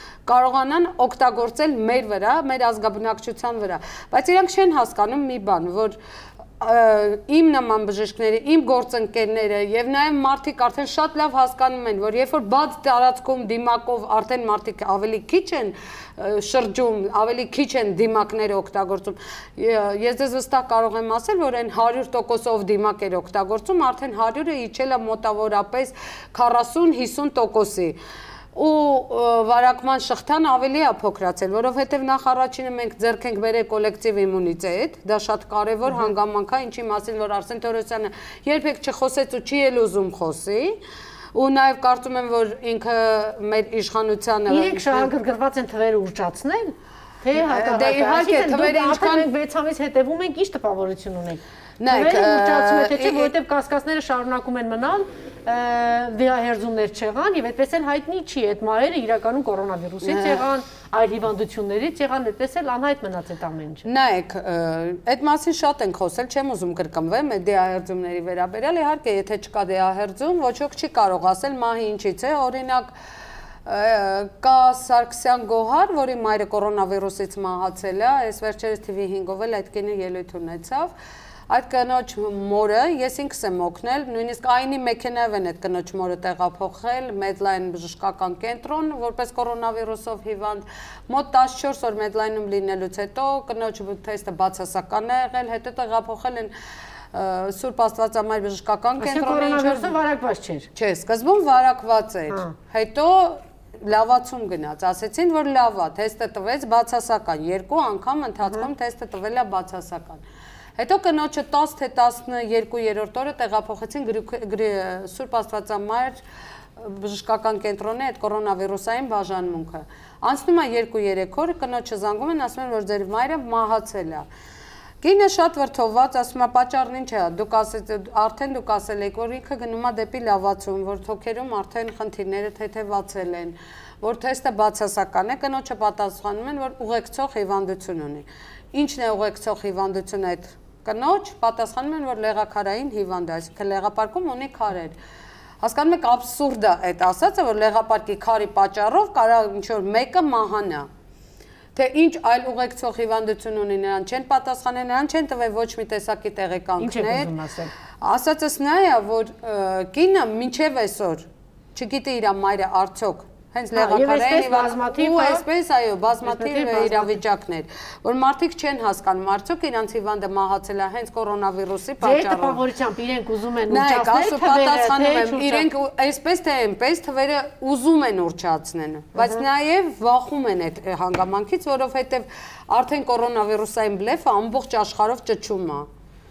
կարողանան օգտագործել մեր վրա, մեր ազգաբնակչության վրա։ Բայց իրանք չեն հասկանում մի բան, որ իմ նման բժիշկները, իմ գործընկերները եւ նաեւ մարդիկ արդեն շատ լավ հասկանում են, որ երբ որ բաց տարածքում դիմակով արդեն մարդիկ ավելի քիչ են շրջում, ավելի քիչ են դիմակները օգտագործում։ Ես դες վստահ կարող եմ ասել, որ այն 100%-ով դիմակ էր օգտագործում, արդեն 100-ը իջել է մոտավորապես 40-50%-ի ու վարակման շղթան ավելի է փոքրացել, որովհետև նախ առաջինը մենք ձեռք ենք բերել կոլեկտիվ իմունիտետ, դա շատ կարևոր հանգամանք է, ինչի մասին որ Արսեն Թորոսյանը երբեք չխոսեց ու չի էլ ուզում խոսի ու նաև կարծում եմ որ ինքը մեր իշխանությանը իրենք շահագրգռված են թվերը ուրճացնել թե հակառակը դե իհարկե թվերը ինչքան 6 ամիս հետևում ենք ի՞նչ տպավորություն ունենք նայեք ուրճացում է թե չէ որովհետև կասկածները շարունակում են մնալ վերահերձումներ չեղան եւ այդպես էլ հայտնի չի այդ մահերը իրականում կորոնավիրուսից եղան, այլ հիվանդություններից եղան, այդպես էլ անհայտ մնաց այդ ամեն ինչը։ Նայեք, այդ մասին շատ ենք խոսել, չեմ ուզում կրկնվեմ այդ դիահերձումների վերաբերյալ, իհարկե, եթե չկա դիահերձում, ոչ ոք չի կարող ասել մահի ինչից է, օրինակ կա Սարգսյան Գոհար, որի մայրը կորոնավիրուսից մահացել է, այս վերջերս TV5-ով էլ այդ կինը ելույթ ունեցավ այդ կնոջ մորը ես ինքս եմ օգնել, նույնիսկ այնի մեքենայով են այդ կնոջ մորը տեղափոխել Medline բժշկական կենտրոն, որպես կորոնավիրուսով հիվանդ, մոտ 14 օր Medline-ում լինելուց հետո կնոջ թեստը բացասական է եղել, հետո տեղափոխել են Սուրբ Աստվածամայր բժշկական կենտրոնը կորոնավիրուսը վարակված չէր։ Չէ, սկզբում վարակված էր։ հա։ Հետո լավացում գնաց, ասեցին, որ լավ է, թեստը տվեց բացասական, երկու անգամ ընթացքում թեստը տվել է բացասական։ Հետո կնոջը 10 թե 12-րդ օրը տեղափոխեցին Սուրբ Աստվածամայր բժշկական կենտրոնի այդ կորոնավիրուսային բաժանմունքը։ Անցնում է 2-3 օր, կնոջը զանգում են, ասում են, որ ձեր մայրը մահացել է։ Կինը շատ վրթոված, ասում է, պատճառն ինչ է, դուք ասեցիք, արդեն դուք ասել եք, որ ինքը գնում է դեպի լավացում, որ թոքերում արդեն խնդիրները թեթևացել են, որ թեստը բացասական է, կնոջը պատասխանում են, որ ուղեկցող հիվանդություն ունի։ Ինչն է ուղեկցող հիվանդությունը այդ կնոջ պատասխանում են, որ լեղակարային հիվանդ է, այսինքն լեղապարկում ունի քարեր։ Հասկանում եք абսուրդ է այդ ասածը, որ լեղապարկի քարի պատճառով կարող ինչ որ մեկը մահանա թե ինչ այլ ուղեկցող հիվանդություն ունի նրան չեն պատասխանել նրան չեն տվել ոչ մի տեսակի տեղեկանքներ ասածս նա է որ կինը մինչև այսօր չգիտի իր մայրը արդյոք Հենց լեղակարային բազմաթիվ ու այսպես այո, բազմաթիվ իրավիճակներ, որ մարդիկ չեն հասկանում, արդյոք իրանց հիվանդը մահացել է հենց կորոնավիրուսի պատճառով։ Ձեր տպավորությամբ իրենք ուզում են ուռճացնել թվերը, թե իրենք այսպես թե այնպես թվերը ուզում են ուռճացնեն, բայց նաև վախում են այդ հանգամանքից, որովհետև արդեն կորոնավիրուսային բլեֆը ամբողջ աշխարհով ճճում է։